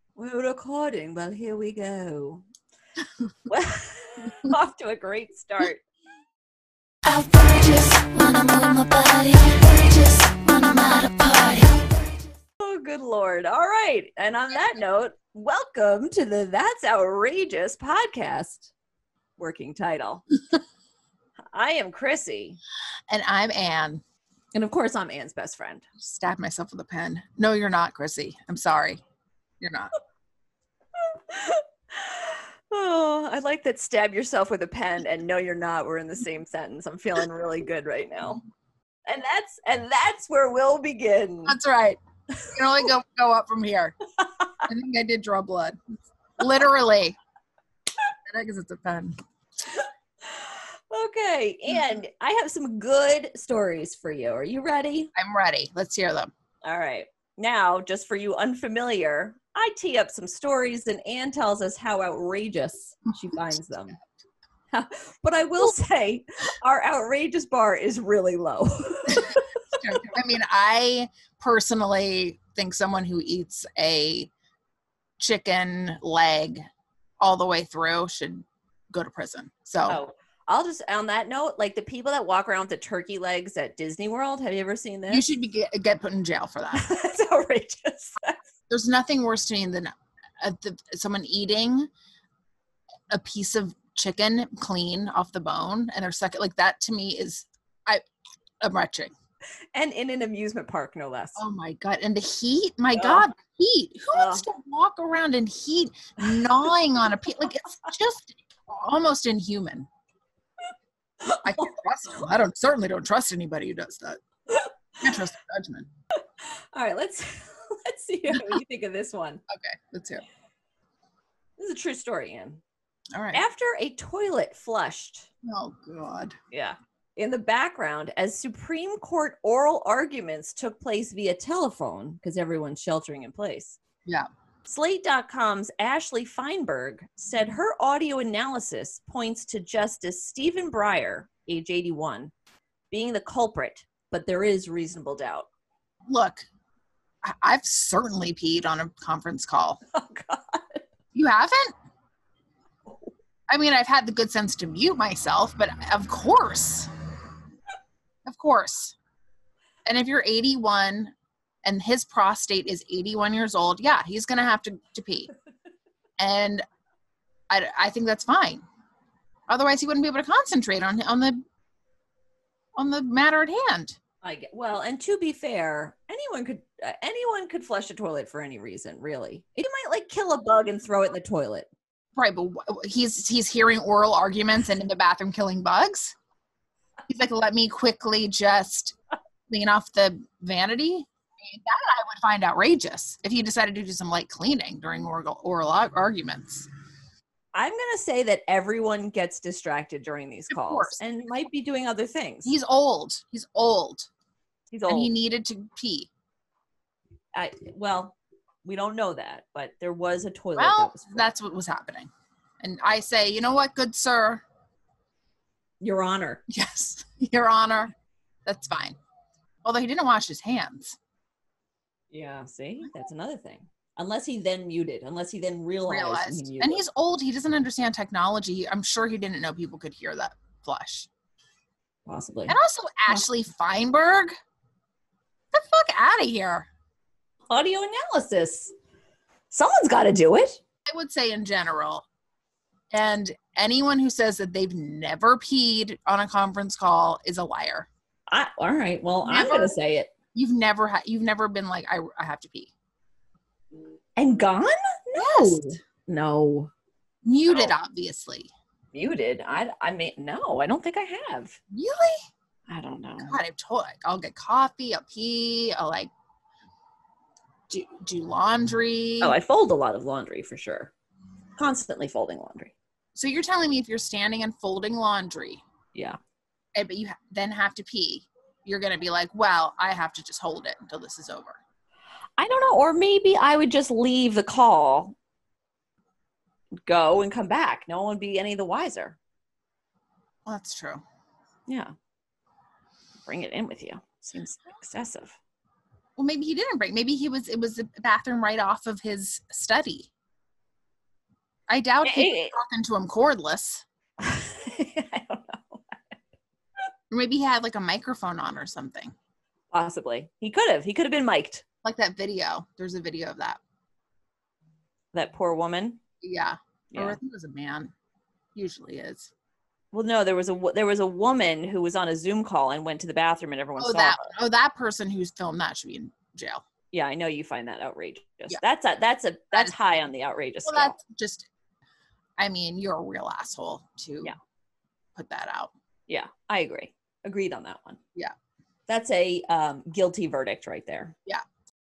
We're recording. Well, here we go. well, off to a great start. Outrageous when I'm with my body. Outrageous when I'm at a party. Oh, good lord. All right. And on that note, welcome to the That's Outrageous podcast. Working title. I am Chrissy. And I'm Anne. And of course, I'm Anne's best friend. Stab myself with a pen. No, you're not, Chrissy. I'm sorry. You're not. Oh, I like that stab yourself with a pen and no you're not We're in the same sentence. I'm feeling really good right now. And that's and that's where we'll begin. That's right. You can only go, go up from here. I think I did draw blood. Literally. I guess it's a pen. Okay, Mm-hmm. and I have some good stories for you. Are you ready? I'm ready. Let's hear them. All right. Now, just for you unfamiliar, I tee up some stories and Anne tells us how outrageous she finds them. but I will say our outrageous bar is really low. I mean, I personally think someone who eats a chicken leg all the way through should go to prison. So Oh, I'll just on that note, like the people that walk around with the turkey legs at Disney World, have you ever seen you this? should be get, get put in jail for that. That's outrageous. There's nothing worse to me than uh the, someone eating a piece of chicken clean off the bone and they're sucking like that to me is I I'm retching. and in an amusement park, no less. Oh my god! And the heat, my Oh. god, heat. Who wants Ugh. to walk around in heat, gnawing on a pe- like it's just almost inhuman. I can't trust them. I don't certainly don't trust anybody who does that. I trust their judgment. All right, let's let's see what you think of this one. Okay, let's hear. it. This is a true story, Anne. All right. After a toilet flushed, Oh god. yeah, in the background, as Supreme Court oral arguments took place via telephone, because everyone's sheltering in place. Yeah. Slate.com's Ashley Feinberg said her audio analysis points to Justice Stephen Breyer, age 81, being the culprit, but there is reasonable doubt. Look, I- I've certainly peed on a conference call. Oh, God. You haven't? I mean, I've had the good sense to mute myself, but of course. Of course. And if you're 81 and his prostate is 81 years old, yeah, he's going to have to to pee. And I, I think that's fine. Otherwise, he wouldn't be able to concentrate on on the on the matter at hand. I get, well, and to be fair, anyone could uh, anyone could flush a toilet for any reason, really. You might like kill a bug and throw it in the toilet. Right, but wh- he's he's hearing oral arguments and in the bathroom killing bugs. He's like, let me quickly just clean off the vanity. That I would find outrageous if he decided to do some light cleaning during oral, oral ar- arguments. I'm gonna say that everyone gets distracted during these Of calls course. and might be doing other things. He's old. He's old, He's old. and he needed to pee. I, well, we don't know that, but there was a toilet. that Well, was full. that's what was happening. And I say, you know what, good sir, Your Honor. yes, Your Honor, that's fine. Although he didn't wash his hands. Yeah, see, that's another thing. Unless he then muted, unless he then realized, realized. he muted. And he's old. He doesn't understand technology. I'm sure he didn't know people could hear that flush. possibly. And also Ashley Feinberg. The fuck out of here. Audio analysis. Someone's got to do it. I would say in general. And anyone who says that they've never peed on a conference call is a liar. I, all right. Well, I'm going Never. to say it. You've never had you've never been like I, I have to pee. And gone? No. No. Muted obviously. Muted. I, I mean, no, I don't think I have. Really? I don't know. God, I've told like, I'll get coffee, I'll pee, I'll like do, do laundry. Oh, I fold a lot of laundry for sure. Constantly folding laundry. So you're telling me if you're standing and folding laundry, Yeah. and, but you ha- then have to pee, you're gonna be like, "Well, I have to just hold it until this is over." I don't know. Or maybe I would just leave the call, go and come back. No one would be any the wiser. Well, that's true. Yeah. Bring it in with you. Seems excessive. Well, maybe he didn't break. Maybe he was. It was the bathroom right off of his study. I doubt he It- it- talking to him cordless. I don't know. Or maybe he had like a microphone on or something. Possibly. He could have. He could have been mic'd. Like that video. There's a video of that. That poor woman. Yeah. Or I Yeah. think it was a man. Usually is. Well, no, there was a wo- there was a woman who was on a Zoom call and went to the bathroom and everyone Oh, saw that her. oh that person who's filmed that should be in jail. Yeah, I know you find that outrageous. Yeah. That's a that's a that's is- high on the outrageous Well, scale. that's just. I mean, you're a real asshole to Yeah. put that out. Yeah, I agree. Agreed on that one. Yeah. That's a um, guilty verdict right there. Yeah.